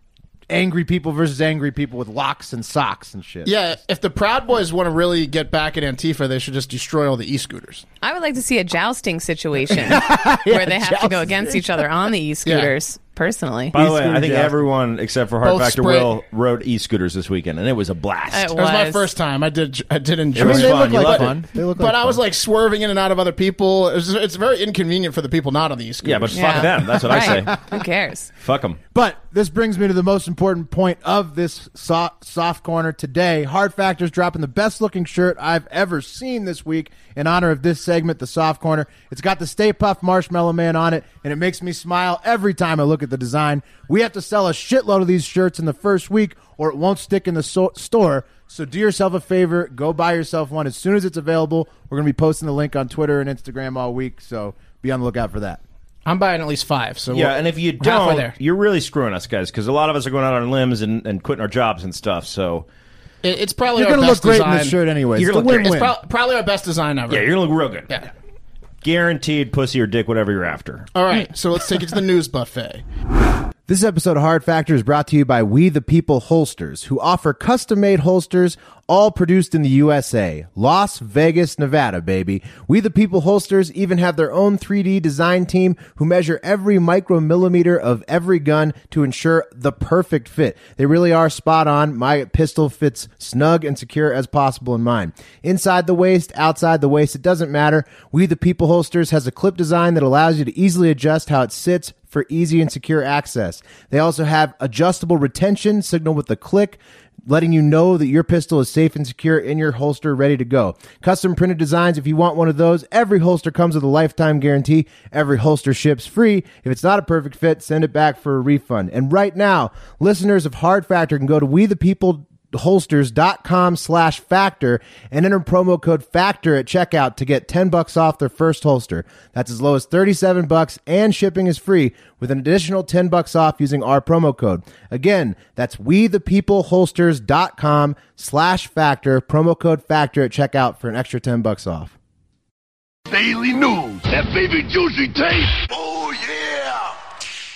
angry people versus angry people with locks and socks and shit. Yeah, if the Proud Boys want to really get back at Antifa, they should just destroy all the e-scooters. I would like to see a jousting situation where they have to go against each other on the e scooters, personally. By the way, I E-scooter think joust. everyone except for Hard Both Factor spray- Will rode e scooters this weekend, and it was a blast. It It was, my first time. I did I did enjoy It was they fun. look You like loved fun. it. They look but like I was fun. like swerving in and out of other people. It was, it's very inconvenient for the people not on the e-scooters. Yeah, but fuck them. That's what Right. I say. Who cares? Fuck them. But this brings me to the most important point of this soft, soft corner today. Hard Factor's dropping the best looking shirt I've ever seen this week in honor of this segment, the soft corner. It's got the Stay Puff Marshmallow Man on it, and it makes me smile every time I look at the design. We have to sell a shitload of these shirts in the first week, or it won't stick in the so- store. So do yourself a favor, go buy yourself one as soon as it's available. We're going to be posting the link on Twitter and Instagram all week, so be on the lookout for that. I'm buying at least five. So Yeah, we're- and if you we're halfway don't, there. you're really screwing us, guys, because a lot of us are going out on limbs and, and quitting our jobs and stuff. So It- it's probably You're our going to look best great design. in this shirt anyway. It's You're a gonna look win-win. great. It's pro- probably our best design ever. yeah, you're gonna look real good. Yeah. Guaranteed pussy or dick, whatever you're after. All right, so let's take it to the news buffet. This episode of Hard Factor is brought to you by We the People Holsters, who offer custom made holsters all produced in the USA, Las Vegas, Nevada, baby. We the People Holsters even have their own 3D design team who measure every micromillimeter of every gun to ensure the perfect fit. They really are spot on. My pistol fits snug and secure as possible in mine. Inside the waist, outside the waist, it doesn't matter. We the People Holsters has a clip design that allows you to easily adjust how it sits for easy and secure access. They also have adjustable retention signal with a click, letting you know that your pistol is safe and secure in your holster ready to go. Custom printed designs if you want one of those. Every holster comes with a lifetime guarantee. Every holster ships free. If it's not a perfect fit, send it back for a refund. And right now, listeners of Hard Factor can go to we the people holsters.com slash factor and enter promo code factor at checkout to get 10 bucks off their first holster that's as low as 37 bucks and shipping is free with an additional 10 bucks off using our promo code again that's we the people holsters.com slash factor promo code factor at checkout for an extra 10 bucks off Daily news. That baby juicy taste. Oh, yeah.